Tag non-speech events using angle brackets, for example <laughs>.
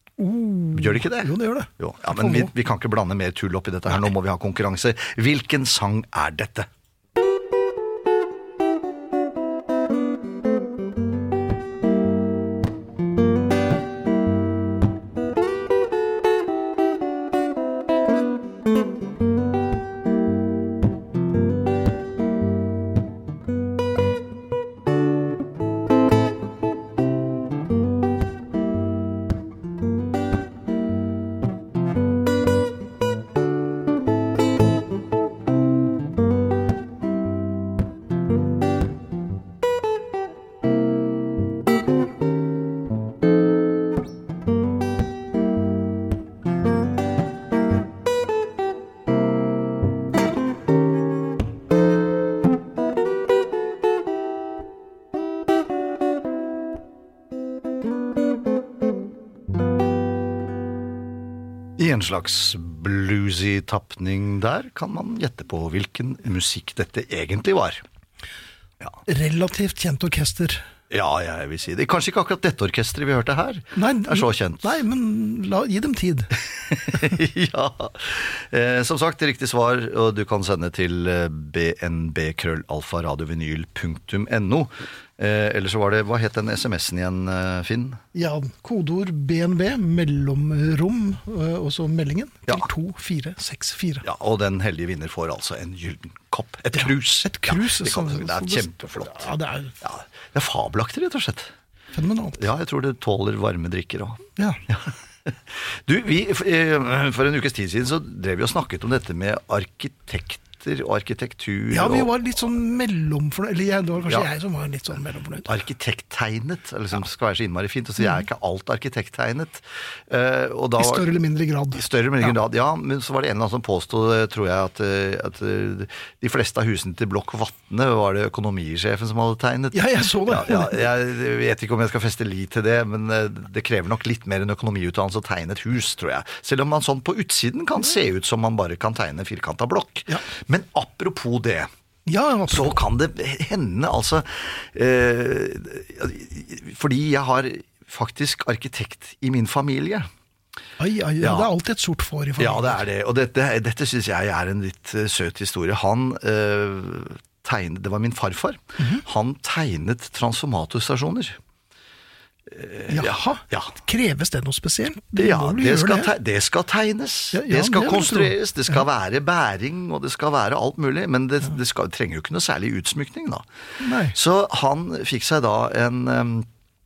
Gjør det ikke det? Uh. Jo, det gjør det. Jo, ja, men vi, vi kan ikke blande mer tull opp i dette her. Nå må vi ha konkurranse. Hvilken sang er dette? I en slags bluesy tapning der kan man gjette på hvilken musikk dette egentlig var. Relativt kjent orkester. Ja, jeg vil si det. Kanskje ikke akkurat dette orkesteret vi hørte her, Nei, er så kjent. Nei, men la, gi dem tid. <laughs> ja. eh, som sagt, riktig svar og du kan sende til eh, bnbkrøllalfaradiovinyl.no. Eh, eller så var det Hva het den SMS-en igjen, eh, Finn? Ja, kodeord BNB, mellomrom, øh, og så meldingen Ja. til 2464. Ja, Og den heldige vinner får altså en gyllen kopp. Et krus. Et krus. Ja, det, som- kan, det er som kjempeflott. Ja, det er Ja, det er fabelaktig, rett og slett. fenomenalt. Ja, jeg tror det tåler varme drikker òg. Ja. Du, vi, f- eh, For en ukes tid siden så drev vi og snakket om dette med arkitekter og arkitektur. ja, vi og- var litt sånn mellomfornøyd. Eller jeg, det var kanskje Ja. jeg som var litt sånn mellomfornøyd. arkitekttegnet. eller Som skal være så innmari fint. Og så jeg Mm. er ikke alt arkitekttegnet. Eh, og da, I større eller mindre grad. I større eller mindre grad, ja. Men så var det en eller annen som påstod, eh, tror jeg, at, eh, at eh, de fleste av husene til Blokk Vatne var det økonomisjefen som hadde tegnet. Ja, jeg så det. Ja, ja, jeg vet ikke om jeg skal feste lit til det, men eh, det krever nok litt mer enn økonomiutdannelse å tegne et hus, tror jeg. Selv om man sånn på utsiden kan se ut som man bare kan tegne firkanta blokk. Ja. Men apropos det. Ja, Så kan det hende, altså eh, Fordi jeg har faktisk arkitekt i min familie. ai, ai, Ja. Det er alltid et sort får i Ja, familien. det er det. Og dette, dette syns jeg er en litt eh, søt historie. Han eh, tegnet Det var min farfar. Mhm. Han tegnet transformatorstasjoner. Jaha. Ja. Kreves det noe spesielt? Du Ja, må vel det gjøre skal, te det skal tegnes, Ja, ja, det skal det vil jeg tro. konstrueres, det skal være bæring, og det skal være alt mulig, men det, det skal, trenger jo ikke noe særlig utsmykning, da. Nei. Så han fikk seg da en, em,